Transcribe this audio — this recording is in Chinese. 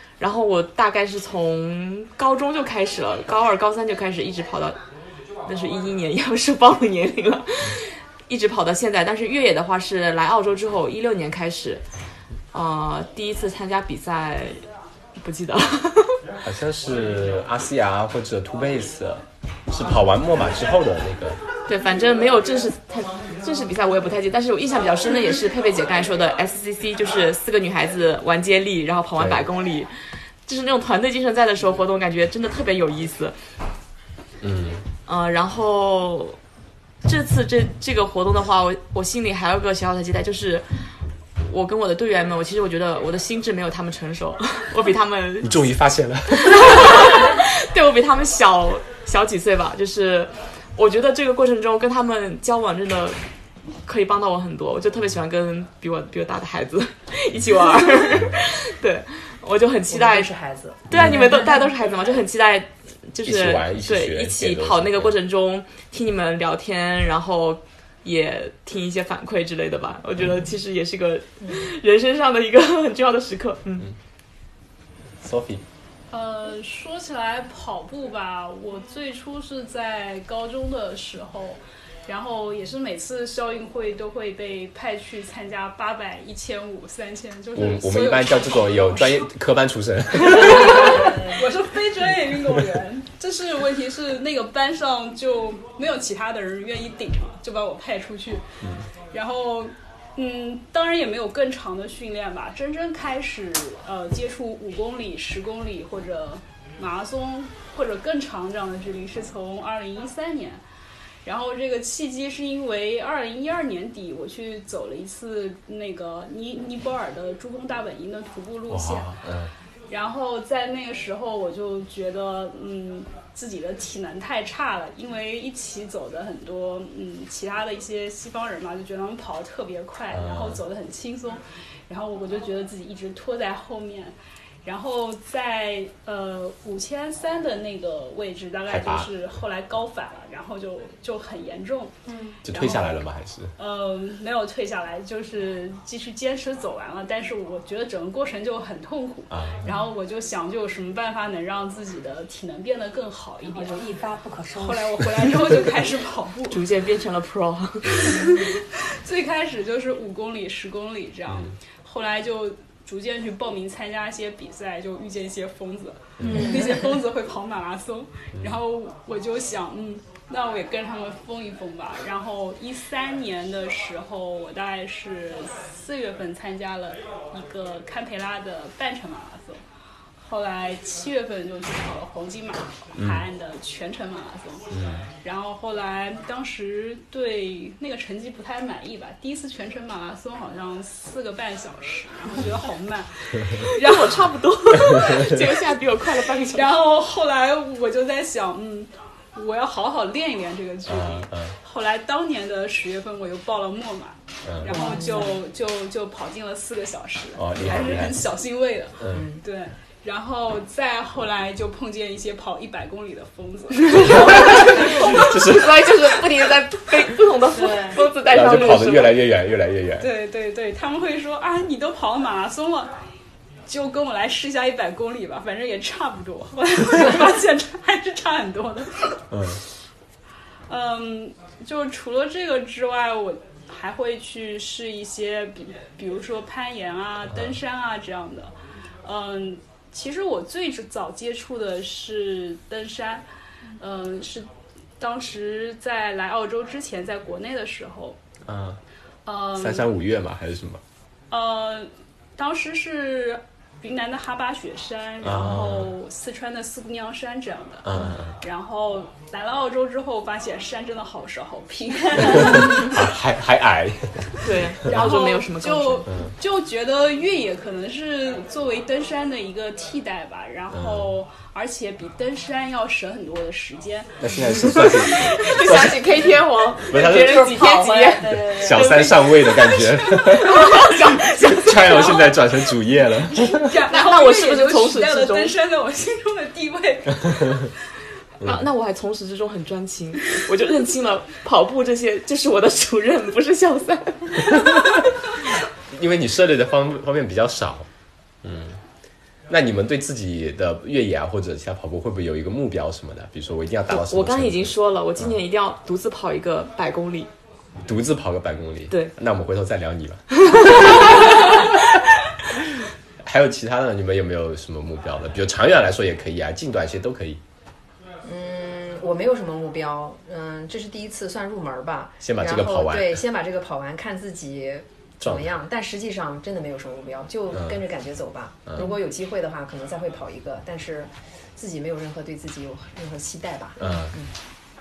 然后我大概是从高中就开始了，高二、高三就开始一直跑到，那是一一年，要是暴露年龄了，一直跑到现在。但是越野的话是来澳洲之后，一六年开始，呃，第一次参加比赛，不记得了。 好像是阿西亚或者 Two Base，是跑完墨马之后的那个。对，反正没有正式参正式比赛，我也不太记得。但是我印象比较深的也是佩佩姐刚才说的 SCC，就是四个女孩子玩接力，然后跑完对百公里，就是那种团队精神在的时候活动，感觉真的特别有意思。嗯，呃，然后这次这这个活动的话，我我心里还有个小小的期待，就是我跟我的队员们，我其实我觉得我的心智没有他们成熟， 我比他们 你终于发现了，对我比他们小小几岁吧，就是我觉得这个过程中跟他们交往真的可以帮到我很多，我就特别喜欢跟比我比我大的孩子 一起玩儿， 对，我就很期我们待都，是孩子，对啊，你们都大家都是孩子嘛，就很期待，就是一起玩一起学对一这起些东跑西那个过程中听你们聊天，然后。也听一些反馈之类的吧，我觉得其实也是个人生上的一个很重要的时刻。嗯， Sophie。呃，说起来跑步吧，我最初是在高中的时候，然后也是每次校运会都会被派去参加八百、一千五、三千，就是我我所们一般叫这种有专业科班出身，我是非专业运动员，就是问题是那个班上就没有其他的人愿意顶嘛，就把我派出去。然后，嗯，当然也没有更长的训练吧。真正开始呃接触五公里、十公里或者马拉松或者更长这样的距离，是从二零一三年。然后这个契机是因为二零一二年底我去走了一次那个尼尼泊尔的珠峰大本营的徒步路线，哇，嗯，然后在那个时候，我就觉得，嗯，自己的体能太差了，因为一起走的很多，嗯，其他的一些西方人嘛，就觉得他们跑得特别快，嗯然后走得很轻松，然后我就觉得自己一直拖在后面。然后在呃五千三的那个位置，大概海就拔是后来高反了，然后就就很严重，就退下来了吗？还是呃，没有退下来，就是继续坚持走完了。但是我觉得整个过程就很痛苦，啊？然后我就想，就有什么办法能让自己的体能变得更好一我点。就一发不可收后拾。来我回来之后就开始跑步，逐渐变成了 pro，最开始就是五公里、十公里这样，后来就逐渐去报名参加一些比赛，就遇见一些疯子，那些疯子会跑马拉松，然后我就想，嗯，那我也跟他们疯一疯吧。然后一三年的时候，我大概是四月份参加了一个堪培拉的半程马拉松。后来七月份就去跑了黄金马海岸的全程马拉松，然后后来当时对那个成绩不太满意吧，第一次全程马拉松好像四个半小时，然后觉得好慢，然后我差不多， 结果现在比我快了半个小时。然后后来我就在想，嗯，我要好好练一练这个距离嗯。嗯后来当年的十月份我又报了墨马，嗯，然后就就就跑进了四个小时，哦厉害还是厉害很小欣慰的。嗯，对。然后再后来就碰见一些跑一百公里的疯子，所以就是不停的在被不同的疯疯子带然上后路，就跑得是越吧来越远，越来越远。对对对，他们会说啊，你都跑马拉松了，就跟我来试一下一百公里吧，反正也差不多。后来我发现差还是差很多的。嗯， 嗯，就除了这个之外，我还会去试一些，比比如说攀岩啊、登山啊这样的。嗯，其实我最早接触的是登山，嗯，是当时在来澳洲之前，在国内的时候，啊，嗯，三山五岳嘛，还是什么？呃，当时是云南的哈巴雪山，然啊后四川的四姑娘山这样的。嗯，然后来了澳洲之后，发现山真的好少好平，还还还矮，对，然 然后后就没有什么高就山。嗯就觉得越野可能是作为登山的一个替代吧，然后嗯而且比登山要省很多的时 间。 那现在是算是就想起 K 天 王，不是他是别人几天几夜，对对对，小三上位的感觉。川游现在转成主业了，那那我是不是从始然至后越野就取代了终登山在我心中的地位？啊那那我还从始至终很专情，我就认清了跑步这些，这是我的主任，不是小三。因为你涉猎的方方面比较少。嗯，那你们对自己的越野啊或者其他跑步会不会有一个目标什么的？比如说我一定要达到什么啊我刚才已经程说了，我嗯今年一定要独自跑一个百公里。度独自跑个百公里。对那我们回头再 聊你吧。还有其他的，你们有没有什么目标的？比如长远来说也可以啊，近短些都可以。我没有什么目标，嗯，这是第一次算入门吧。先把这个然后跑完对，先把这个跑完，看自己怎么样。但实际上真的没有什么目标，就嗯跟着感觉走吧。如果有机会的话，可能再会跑一个，但是自己没有任何对自己有任何期待吧。嗯，